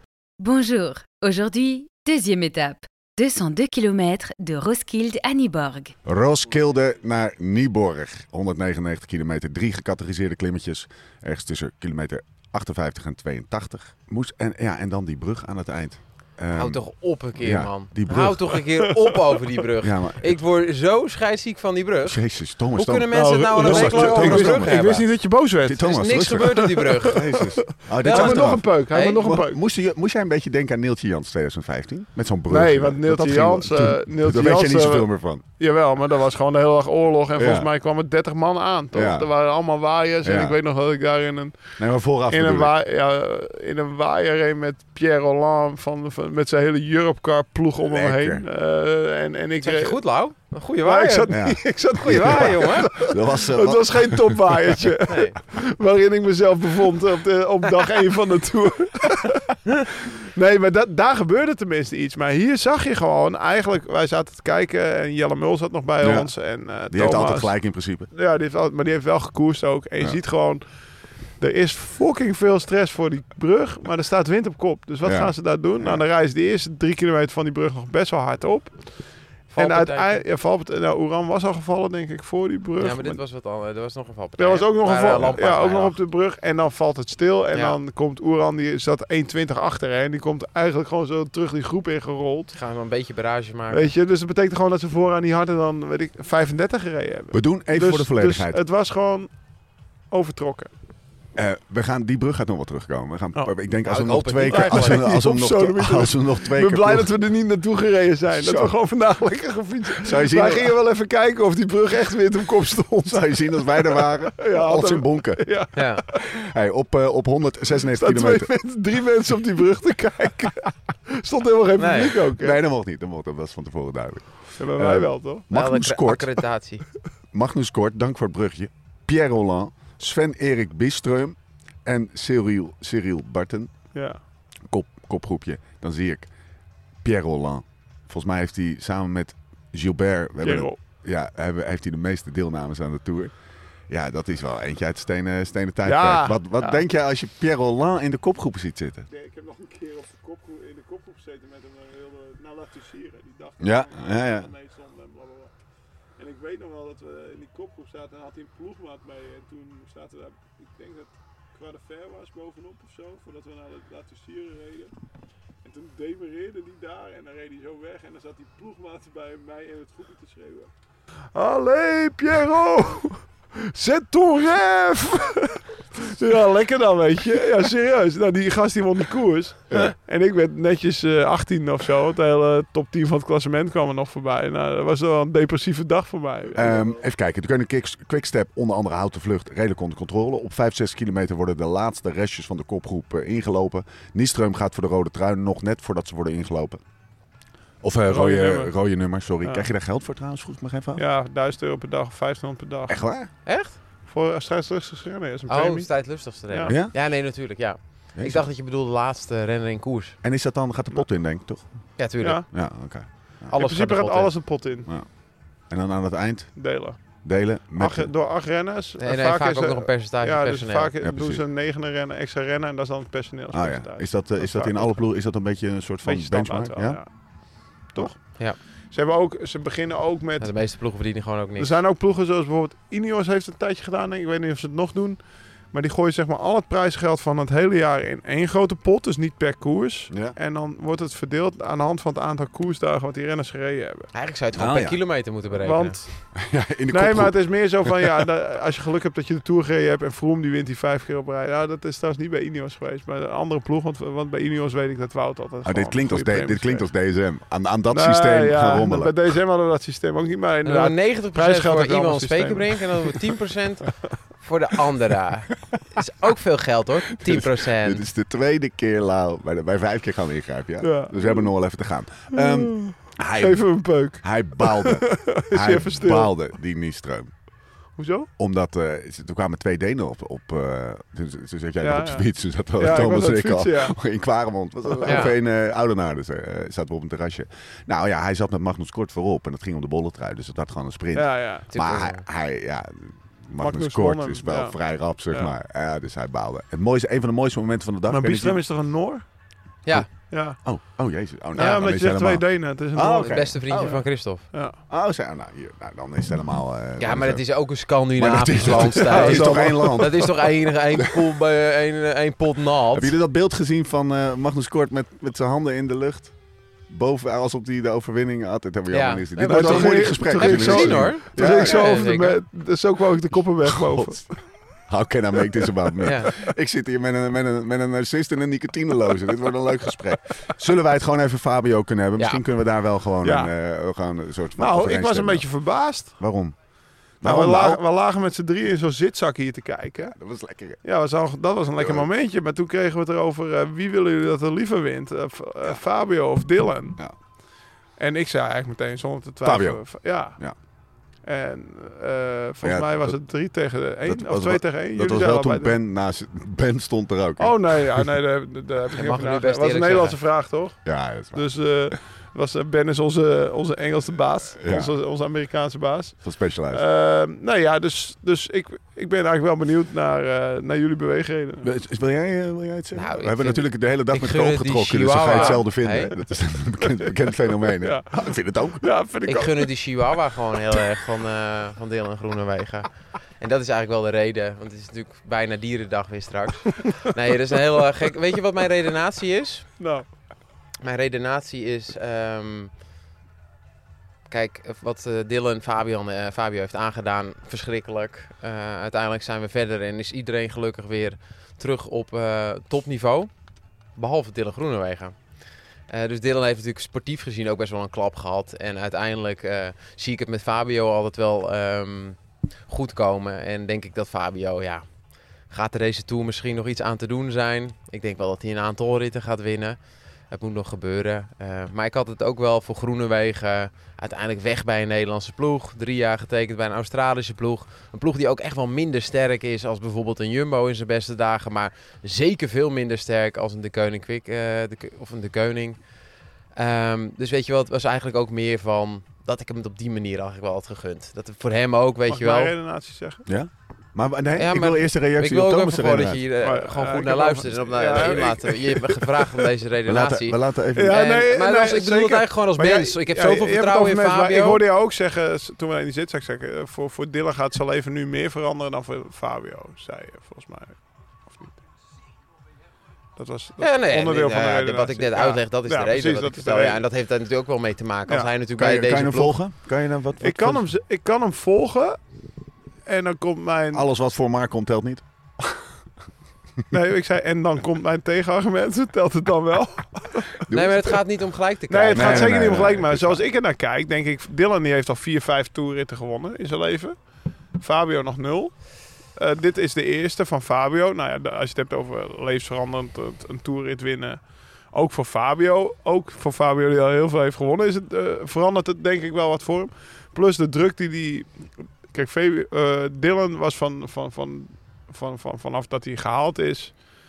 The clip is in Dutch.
Bonjour, aujourd'hui, deuxième étape, 202 km de Roskilde à Niborg. Roskilde naar Nieborg. 199 kilometer, drie gecategoriseerde klimmetjes. Ergens tussen kilometer 58 en 82. Moest, en, ja, en dan die brug aan het eind. Ehm, Houd toch op een keer, ja, man. die brug. Houd toch een keer op over die brug. Ja, maar... Ik word zo scheidsziek van die brug. Jezus, Thomas. Hoe kunnen Thomas. mensen het nou al een Thomas, week lang Thomas, over een Thomas, brug ik hebben? wist niet dat je boos werd. Dit- Er is Thomas, niks rustig. gebeurd op die brug. Jezus. Oh, dit Ja, is Hij maar moet achteraf. nog een peuk. Hij Hey, moet nog een Mo- peuk. Moest, je, moest jij een beetje denken aan Neeltje Jans 2015? Met zo'n brug. Nee, want Neeltje Jans, eh, Neeltje Daar weet je Jans, niet eh, zoveel meer van. Jawel, maar dat was gewoon de hele dag oorlog. En Ja. volgens mij kwamen 30 man aan, toch? Ja. Er waren allemaal waaiers. En Ja. ik weet nog dat ik daar in een, Nee, maar vooraf in een, bedoel ik. waai- ja, in een waaier heen met Pierre Roland. Van, van- met zijn hele Europcar ploeg om hem Lekker. heen. Eh, en, en ik, Zeg je goed, Lau? Een goede Maar waar. ik zat, Ja. niet- ik zat Goeie waar, jongen. Dat was, eh, Het was geen topwaaiertje Nee. waarin ik mezelf bevond op, de- op dag 1 van de tour. nee, maar dat, daar gebeurde tenminste iets. Maar hier zag je gewoon eigenlijk, wij zaten te kijken en Jelle Mul zat nog bij Ja. ons. En, eh, die heeft Thomas. altijd gelijk in principe. Ja, die heeft altijd, maar die heeft wel gekoerst ook. En je Ja. ziet gewoon, er is fucking veel stress voor die brug, maar er staat wind op kop. Dus wat Ja. gaan ze daar doen? Nou, dan rijden ze de eerste drie kilometer van die brug nog best wel hard op. En Valpartijtje. uiteindelijk, ja, valpart- nou, Oeran was al gevallen denk ik voor die brug. Ja, maar Maar- dit was wat anders. Er was nog een valpartij. er was ook nog een Waar, eh, val, Lampaard ja, ook bij nog lag. op de brug. En dan valt het stil. En Ja. dan komt Oeran, die zat 1,20 achter. Hè, en die komt eigenlijk gewoon zo terug die groep ingerold. Gaan we een beetje barrage maken. Weet je, dus dat betekent gewoon dat ze vooraan niet harder dan, weet ik, 35 gereden hebben. We doen even dus, voor de volledigheid. Dus het was gewoon overtrokken. Eh, we gaan, die brug gaat nog wel terugkomen. We gaan, Oh. Ik denk als Nou, we ik nog hoop het twee niet. keer... Als we, als we, Op nog, zo'n te- manier. als we nog twee Ik ben keer... blij ploeg- dat we er niet naartoe gereden zijn. Dat Zo. we gewoon vandaag lekker gefietst Zou je zien Wij dat- gingen wel even kijken of die brug echt weer ten kop stond. Zou je zien dat wij er waren? Ja, als hadden in we- bonken. Ja, Ja. Hey, op, eh, op 196 staan twee kilometer. mensen- drie mensen op die brug te kijken. Stond helemaal geen Nee. publiek ook. Hè? Nee, dat mocht niet. Dat, mocht, dat was van tevoren duidelijk. Ja, bij mij Eh, wel, toch? Magnus Kort, Accreditatie. Magnus Kort, dank voor het brugje. Pierre Roland, Sven-Erik Bistreum en Cyril, Cyril Barten. Ja. Kop, kopgroepje. Dan zie ik Pierre Roland. Volgens mij heeft hij samen met Gilbert... We hebben Kerel. een- ja, hebben, heeft hij de meeste deelnames aan de Tour. Ja, dat is wel eentje uit stenen, stenen tijdperk. Ja, wat wat ja. denk jij als je Pierre Roland in de kopgroepen ziet zitten? ik heb nog een keer op de kopgroep, in de kopgroep gezeten met hem. Heel, nou, laat sieren. Die dacht eh, Ja, van, ja, ja. van nee, zonde en blablabla. En ik weet nog wel dat we in die kopgroep zaten en had hij een ploegmaat mee. En toen zaten we daar, ik denk dat qua de ver was bovenop of zo, voordat we naar de laten sieren reden. En toen demareerde die daar en dan reed hij zo weg en dan zat die ploegmaat bij mij in het groepje te schreeuwen. Allee Piero! Zet Torref! Ja, lekker dan, weet je. Ja, serieus. Nou, die gast die won de koers. En ik werd netjes eh 18 of zo. Het hele top 10 van het klassement kwam er nog voorbij. Nou, dat was wel een depressieve dag voor mij. Ehm, even kijken. De Keuning Kicks- Quickstep onder andere houdt de vlucht redelijk onder controle. Op 5, 6 kilometer worden de laatste restjes van de kopgroep eh, ingelopen. Nistreum gaat voor de rode trui nog net voordat ze worden ingelopen. Of eh, Rode rode, rode, nummer. nummer. sorry. Ja. Krijg je daar geld voor trouwens? Vroeg ik maar even af. ja, 1000 euro per dag of 1500 per dag. Echt waar? Echt? Voor schrijfstrijksgeschreven is een Oh, het premie. is tijdlustig te rennen. Ja. Ja. Ja? nee, natuurlijk, ja. Jezus. Ik dacht dat je bedoelde de laatste renner in koers. En is dat dan, gaat de pot in denk ik toch? Ja, tuurlijk. Ja. Ja, oké. Alles in principe de gaat pot in. alles een pot in. En dan aan het eind Delen. delen met... Acht, door acht renners. Nee, nee, vaak, is ook er- nog een percentage Ja, dus personeel. vaak Ja, doen precies. ze een negende rennen, extra rennen. En dat is dan het Ah ja. personeelspercentage. Is dat, eh, is dat in alle ploegen, is dat een beetje een soort van Beetje standaard benchmark? wel, Ja? ja. Toch? Ja. Ze, hebben ook, ze beginnen ook met... Ja, de meeste ploegen verdienen gewoon ook er niks. zijn ook ploegen zoals bijvoorbeeld Ineos heeft het een tijdje gedaan. denk Ik Ik weet niet of ze het nog doen. Maar die gooien zeg maar al het prijsgeld van het hele jaar in één grote pot. Dus niet per koers. Ja. En dan wordt het verdeeld aan de hand van het aantal koersdagen wat die renners gereden hebben. Eigenlijk zou je het gewoon Ah, per ja. kilometer moeten berekenen. Nou Want Ja, in de nee, kopgroep. maar het is meer zo van ja, da- als je geluk hebt dat je de Tour gereden hebt en Froome die wint die vijf keer op rij. Ja, dat is trouwens niet bij Ineos geweest, maar een andere ploeg, want, want bij Ineos weet ik dat Wout altijd. Oh, dit gewoon klinkt, als goede D- dit premies klinkt als DSM. Aan, aan dat Nee, systeem ja, gaan rommelen. Bij DSM hadden we dat systeem ook niet, maar En dan inderdaad. doen we 90% prijsgeld voor heb je allemaal iemand spekenbrink en dan doen we 10% voor de andere. Dat is ook veel geld hoor, 10%. Dit is de tweede keer, Lau. Bij, de- bij vijf keer gaan we ingrijpen, ja? Ja. Dus we hebben nog wel even te gaan. Ehm, hij, Geef hem een peuk. hij baalde. hij even stil. baalde, die Nieström. Hoezo? Omdat, eh, ze- toen kwamen twee Denen op. op eh, toen, toen zat jij Ja, nog op de ja. fiets. Toen zat Ja, ik Oh, Thomas was aan en het ik al fietsen, in Kwaremond. Was, Ja. Of in eh Oudenaar, dus, eh, zaten we op een terrasje. Nou ja, hij zat met Magnus Kort voorop. En dat ging om de bolletrui. Dus dat had gewoon een sprint. Ja, ja. Maar hij, hij- ja, Magnus, Magnus Kort won hem, is wel ja. vrij rap, zeg Ja. maar. Ja, dus hij baalde. Het mooiste, een van de mooiste momenten van de dag. Maar ik weet Bistram niet- is toch een Noor? Ja, Ja. Oh, oh jezus. Oh, nou, Ja, dan omdat is je het zegt twee helemaal... Denen. Het is een Ah, Noor. oké. het beste vriendje Oh, ja. van Christophe. Ja. Oh, zo, nou, hier, nou, dan is het helemaal... eh, Ja, dan maar het- dat is ook Maar een dat Scandinavisch is- land. dat Stijn. is toch één land? Dat is toch één, één, poel bij- één, één pot nat? Hebben jullie dat beeld gezien van eh, Magnus Kort met, met zijn handen in de lucht? Boven, alsof hij de overwinning had. Dat hebben we Ja. allemaal niet gezien. Dit Ja, maar wordt wel een toen- moeilijk gesprek. toen Heb ging ik ik zo- gezien hoor. Dus Ja, ik zo ja, over de zeker. me- dus ook wou ik de koppen weg boven. God. How can I make this about me? Ja. Ik zit hier met een, met een, met een narcist en een nicotineloze. Dit wordt een leuk gesprek. Zullen wij het gewoon even Fabio kunnen hebben? Ja. Misschien kunnen we daar wel gewoon, Ja. een, eh, gewoon een soort van Nou, ik was een overeenstemming beetje verbaasd. Waarom? Nou, Waarom we, nou? lagen, we lagen met z'n drieën in zo'n zitzak hier te kijken. Dat was lekker. hè? Ja, dat was, al- dat was een lekker momentje. Maar toen kregen we het erover, eh, wie willen jullie dat er liever wint? Eh, F- eh, Fabio of Dylan? Ja. En ik zei eigenlijk meteen zonder te twijfelen. Fabio. Ja. Ja. En eh, volgens Ja, mij was dat- het drie tegen één dat of was twee wel- tegen Dat één. Jullie was zijn wel allebei toen de- Ben naast... Ben stond er ook. hè? Oh nee, ja, nee daar, daar- daar heb ik Hij mag niet over nu nagedacht. best Dat was een eerlijk Nederlandse vraag, toch? Ja, dat is waar. Dus eh, was, eh, Ben is onze, onze Engelse baas. Ja. Onze, onze Amerikaanse baas. Van Specialized. Eh, nou ja, dus, dus ik, ik ben eigenlijk wel benieuwd naar, eh, naar jullie beweegredenen. Wil- is- Wil jij, eh, wil jij het zeggen? Nou, we ik hebben vind- natuurlijk de hele dag ik met gun elkaar het die opgetrokken, dus dan ga je chihuahua. hetzelfde vinden. Hey. Dat is een bekend, bekend fenomeen. hè? Ja. Ah, ik vind het ook. Ja, vind ik, Ik ook. gun het die Chihuahua gewoon heel erg van, eh van Dylan Groenewegen. En dat is eigenlijk wel de reden, want het is natuurlijk bijna dierendag weer straks. Nee, dat is een heel eh, gek. Weet je wat mijn redenatie is? Nou, Mijn redenatie is. ehm, Kijk, eh, wat eh, Dylan Fabian, eh, Fabio heeft aangedaan, verschrikkelijk. Eh, uiteindelijk zijn we verder en is iedereen gelukkig weer terug op eh, topniveau. Behalve Dylan Groenewegen. Eh, dus Dylan heeft natuurlijk sportief gezien ook best wel een klap gehad. En uiteindelijk eh, zie ik het met Fabio altijd wel ehm, goed komen. En denk ik dat Fabio, ja, gaat er deze Tour misschien nog iets aan te doen zijn. Ik denk wel dat hij een aantal ritten gaat winnen. Het moet nog gebeuren. Eh, maar ik had het ook wel voor Groenewegen. Uiteindelijk weg bij een Nederlandse ploeg. Drie jaar getekend bij een Australische ploeg. Een ploeg die ook echt wel minder sterk is als bijvoorbeeld een Jumbo in zijn beste dagen. Maar zeker veel minder sterk als een De Koning Quick eh, de, Ke- of een De Koning. Ehm, dus weet je wat, het was eigenlijk ook meer van dat ik hem het op die manier eigenlijk wel had gegund. Dat het voor hem ook, weet Mag je ik mijn wel. redenatie zeggen? Ja? Maar maar nee, Ja, ik maar- wil eerst de Ik reactie wil op ook Thomas' even gewoon dat redenatie. je hier eh, Maar, gewoon eh, goed ik naar heb luistert. En op naar Ja, naar ik- inlaten. Je hebt me gevraagd om deze We laten, redenatie. we laten even... Ja, En- nee, maar nee, als, ik bedoel het zeker. eigenlijk gewoon als Maar jij- mens. ik heb ja, zoveel je hebt het vertrouwen in over mensen, maar Fabio. Ik hoorde jou ook zeggen, s- toen we in die zitzak zaten, eh, voor, voor Dylan gaat zijn leven nu meer veranderen dan voor Fabio, zei je volgens mij. Of niet? Dat was dat Ja, nee, onderdeel nee, van de nou ja, redenatie. wat ik net Ja. uitleg, dat is Ja, de reden. precies, wat dat ik is de vertel. Ja, reden. en dat heeft daar natuurlijk ook wel mee te maken. Als Ja. hij natuurlijk Kan je, bij kan je deze hem ploeg- volgen? Kan je hem wat, wat Ik kan, hem, z- ik kan hem volgen en dan komt mijn... Alles wat voor maar komt telt niet. Nee, ik zei, en dan komt mijn tegenargument. Telt het dan wel? Nee, maar het gaat niet om gelijk te Nee, krijgen. het gaat nee, zeker nee, niet om nee, gelijk. nee, maar zoals ik er naar kijk, denk ik... Dylan die heeft al vier, vijf toeritten gewonnen in zijn leven. Fabio nog nul. Eh, dit is de eerste van Fabio. Nou ja, de- als je het hebt over levensveranderend eh, een toerrit winnen... Ook voor Fabio. Ook voor Fabio die al heel veel heeft gewonnen. Is het, eh, verandert het denk ik wel wat voor hem. Plus de druk die die Kijk, Fabio, eh, Dylan was van, van, van, van, van, vanaf dat hij gehaald is...